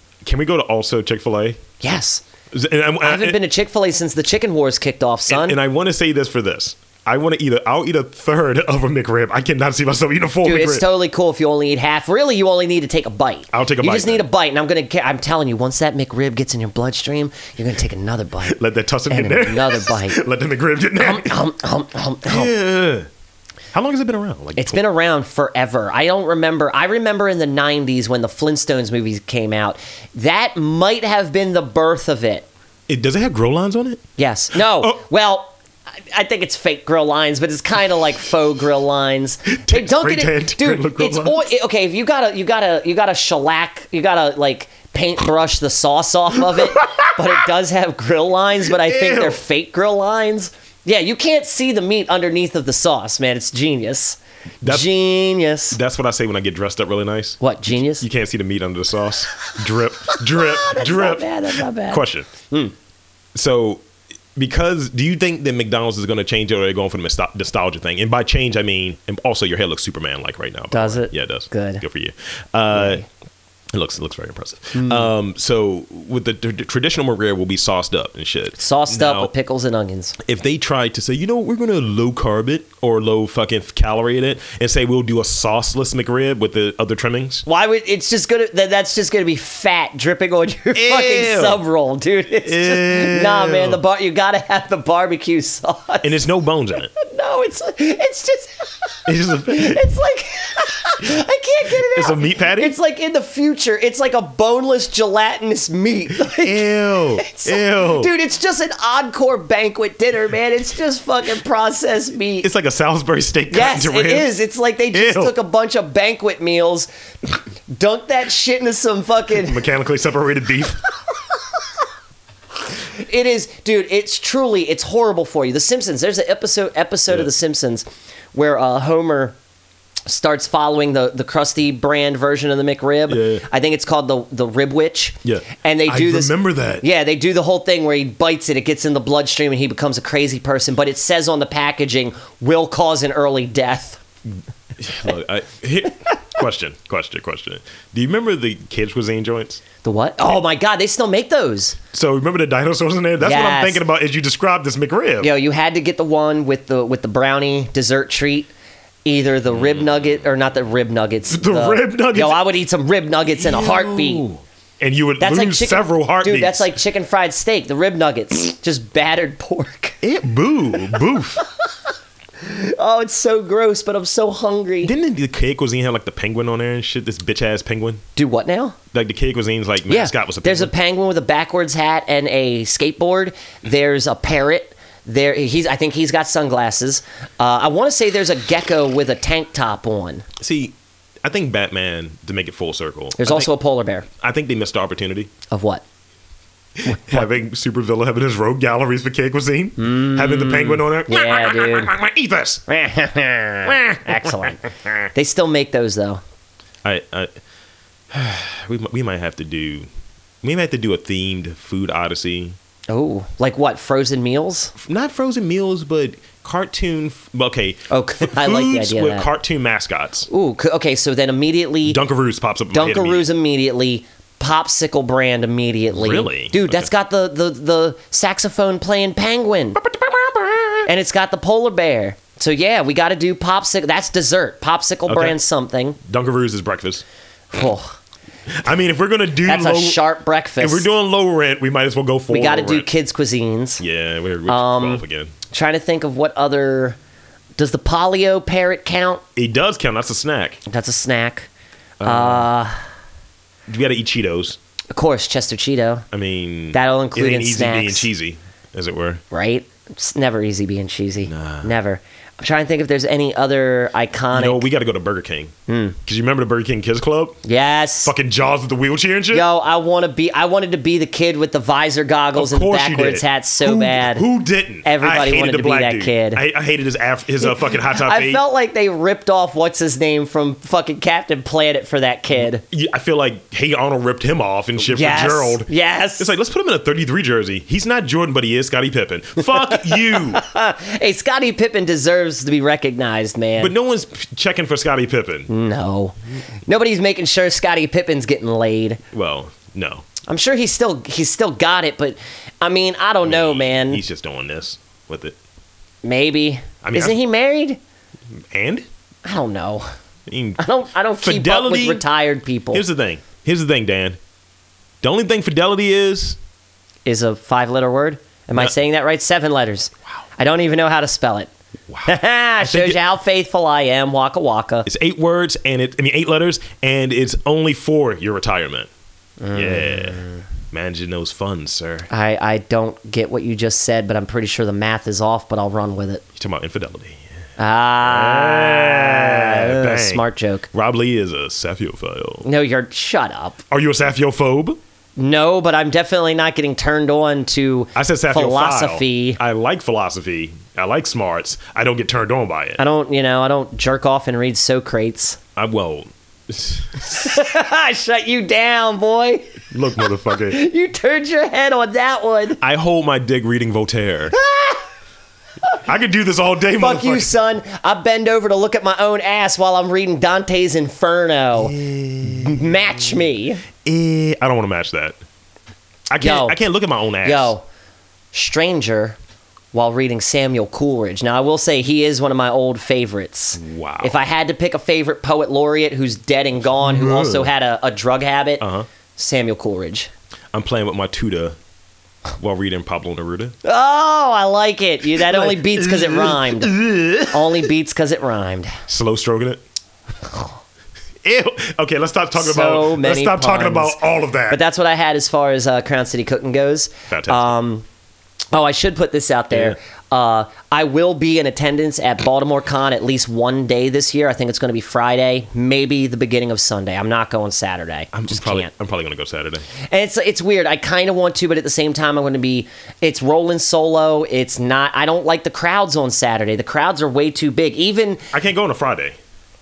can we go to also Chick Fil A? Yes. I haven't been to Chick Fil A since the Chicken Wars kicked off, son. Uh, And I want to say this for this. I want to eat a. I'll eat a third of a McRib. I cannot see myself eating a full Dude, McRib. it's totally cool if you only eat half. Really, you only need to take a bite. I'll take a you bite, just need a man. bite, and I'm gonna. ca- I'm telling you, once that McRib gets in your bloodstream, you're gonna take another bite Let that tussin get and in there. another bite. Let the McRib get in there. Um, um, um, um. Yeah. How long has it been around? Like It's been around forever. I don't remember. I remember in the 90s when the Flintstones movies came out. That might have been the birth of it. It, does it have grow lines on it? Yes. No. Oh. Well, I- I think it's fake grill lines, but it's kind of like faux grill lines. They don't get pretend it, dude. grill It's lines. oil, okay. If you gotta, you gotta, you gotta shellac. You gotta like paintbrush the sauce off of it, but it does have grill lines. But I think Ew. they're fake grill lines. Yeah, you can't see the meat underneath of the sauce, man. It's genius. That's- genius. That's what I say when I get dressed up really nice. what genius? You can't see the meat under the sauce. drip, drip, drip. Not bad. That's not bad. Question. Hmm. So, because do you think that McDonald's is going to change it, or they're going for the nostal- nostalgia thing? And by change, I mean, and also your hair looks Superman like right now. by the Does way. it? Yeah, it does. Good. Good for you. Uh, It looks it looks very impressive. Hmm. Um, so with the, tr- traditional McRib will be sauced up and shit. Sauced up Now, with pickles and onions. if they tried to say, you know what, we're going to low carb it or low fucking calorie it and say we'll do a sauceless McRib with the other trimmings. Why would it's just gonna that, that's just gonna be fat dripping on your fucking sub roll, dude? It's just nah, man. The bar you gotta have the barbecue sauce. And there's no bones in it. no, it's it's just It's just a, it's like I can't get it it's out. a meat patty. It's like in the future. It's like a boneless gelatinous meat. Like, ew, ew. Dude, it's just an encore banquet dinner, man. It's just fucking processed meat. It's like a Salisbury steak. cut Yes, into it ribs. is. It's like they just Ew. took a bunch of banquet meals, dunked that shit into some fucking. Mechanically separated beef. It is, dude. It's truly, it's horrible for you. The Simpsons. There's an episode episode Yeah. of The Simpsons where uh, Homer starts following the the Krusty brand version of the McRib. Yeah. I think it's called the the Rib Witch. Yeah. and they I do this. remember that. Yeah, they do the whole thing where he bites it, it gets in the bloodstream, and he becomes a crazy person. But it says on the packaging, "will cause an early death." Look, I, here- question, question, question. Do you remember the kids cuisine joints? The what? Oh my God, they still make those. So remember the dinosaurs in there? That's what I'm Yes. thinking about as you describe this McRib. Yo, you had to get the one with the with the brownie dessert treat. Either the rib nugget or not the rib nuggets. Mm. The rib nuggets. Yo, I would eat some rib nuggets in a heartbeat. And you would That's lose like chicken, several heartbeats. Dude, that's like chicken fried steak. The rib nuggets, just battered pork. it. Boo, boof. Oh, it's so gross, but I'm so hungry. Didn't the kid cuisine have like the penguin on there and shit? This bitch ass penguin. Do what now? Like the kid cuisine's like Yeah, mascot was a there's a penguin. penguin with a backwards hat and a skateboard. There's a parrot. There, he's. I think he's got sunglasses. Uh, I want to say there's a gecko with a tank top on. See, I think Batman to make it full circle. There's I also think, a polar bear. I think they missed the opportunity Of what? having supervillain having his rogue galleries for kid cuisine, having the penguin on there. Mm. Yeah, dude. Eat this. Excellent. They still make those though. I, I we mi- we might have to do we might have to do a themed food odyssey. Oh, like what? Frozen meals? F- Not frozen meals, but cartoon. F- okay, Okay, f- I like the foods idea of Oh, with that. cartoon mascots. Ooh, c- okay. So then immediately Dunkaroos pops up. in my head Dunkaroos immediately, popsicle brand immediately. Really? dude, that's Okay. got the the the saxophone playing penguin, and it's got the polar bear. So yeah, we got to do popsicle. That's dessert. Popsicle brand something. Dunkaroos is breakfast. Oh, I mean, if we're gonna do that's low, a sharp breakfast. if we're doing low rent, we might as well go full. we Um, got to low do rent. kids cuisines. Yeah, we're, we're twelve again. Trying to think of what other. Does the polio parrot count? It does count. That's a snack. That's a snack. We got to eat Cheetos. Of course, Chester Cheeto, I mean, That'll it include ain't in easy snacks. being cheesy, as it were. right? It's never easy being cheesy. Never. I'm trying to think if there's any other iconic. No, we got to go to Burger King. Hmm. Because you remember the Burger King Kids Club? yes. Fucking Jaws with the wheelchair and shit? Yo, I want to be. I wanted to be the kid with the visor goggles and Of the course you backwards did. hat so Who- bad. Who didn't? Everybody I hated wanted the to be black that dude. kid. I, I hated his af- his uh, fucking hot top I eight. felt like they ripped off what's his name from fucking Captain Planet for that kid. Yeah, I feel like Hey Arnold ripped him off and shit Yes. for Gerald. Yes. It's like let's put him in a 33 jersey. He's not Jordan, but he is Scottie Pippen. Fuck you. hey, Scottie Pippen deserves to be recognized, man. But no one's checking for Scottie Pippen. Hmm. no, nobody's making sure Scottie Pippen's getting laid. Well, no. I'm sure he's still he's still got it, but I mean, I don't know, He- man. He's just doing this with it. Maybe. I mean, Isn't I- he married? And I don't know. I mean, I don't. I don't keep up with Fidelity- retired people. here's the thing. Here's the thing, Dan. The only thing fidelity is is a five letter word. Am I No. saying that right? Seven letters. Wow. I don't even know how to spell it. Wow. Shows think you it- how faithful I am. Waka waka. it's eight words and it I mean eight letters and it's only for your retirement. Mm. Yeah. Managing those funds, sir. I, I don't get what you just said, but I'm pretty sure the math is off, but I'll run with it. You're talking about infidelity. Ah, Ah, ugh, bang. smart joke. Rob Lee is a saphophile. No, you're shut up. Are you a sapphophobe? No, but I'm definitely not getting turned on to I said saphophile. philosophy. I like philosophy. I like smarts. I don't get turned on by it. I don't, you know, I don't jerk off and read Socrates. I well, I shut you down, boy. look, motherfucker. You turned your head on that one. I hold my dick reading Voltaire. I could do this all day, Fuck motherfucker. you, son. I bend over to look at my own ass while I'm reading Dante's Inferno. Match me. Eh, I don't want to match that. I can't. Yo. I can't look at my own ass. Yo, Stranger while reading Samuel Coleridge. Now, I will say he is one of my old favorites. Wow. If I had to pick a favorite poet laureate who's dead and gone, who also had a, a drug habit, Uh-huh. Samuel Coleridge. I'm playing with my tutor while reading Pablo Neruda. Oh, I like it. You, that only beats because it rhymed. only beats because it rhymed. slow stroking it. Ew. Okay, let's stop talking So about. many let's stop talking puns. about all of that. But that's what I had as far as uh, Crown City cooking goes. Fantastic. Um, oh, I should put this out there. Uh, I will be in attendance at Baltimore Con at least one day this year. I think it's going to be Friday, maybe the beginning of Sunday. I'm not going Saturday. i I'm just probably. can't. I'm probably gonna go Saturday. And it's it's weird. I kind of want to, but at the same time, I'm going to be. It's rolling solo. It's not. I don't like the crowds on Saturday. The crowds are way too big. Even I can't go on a Friday.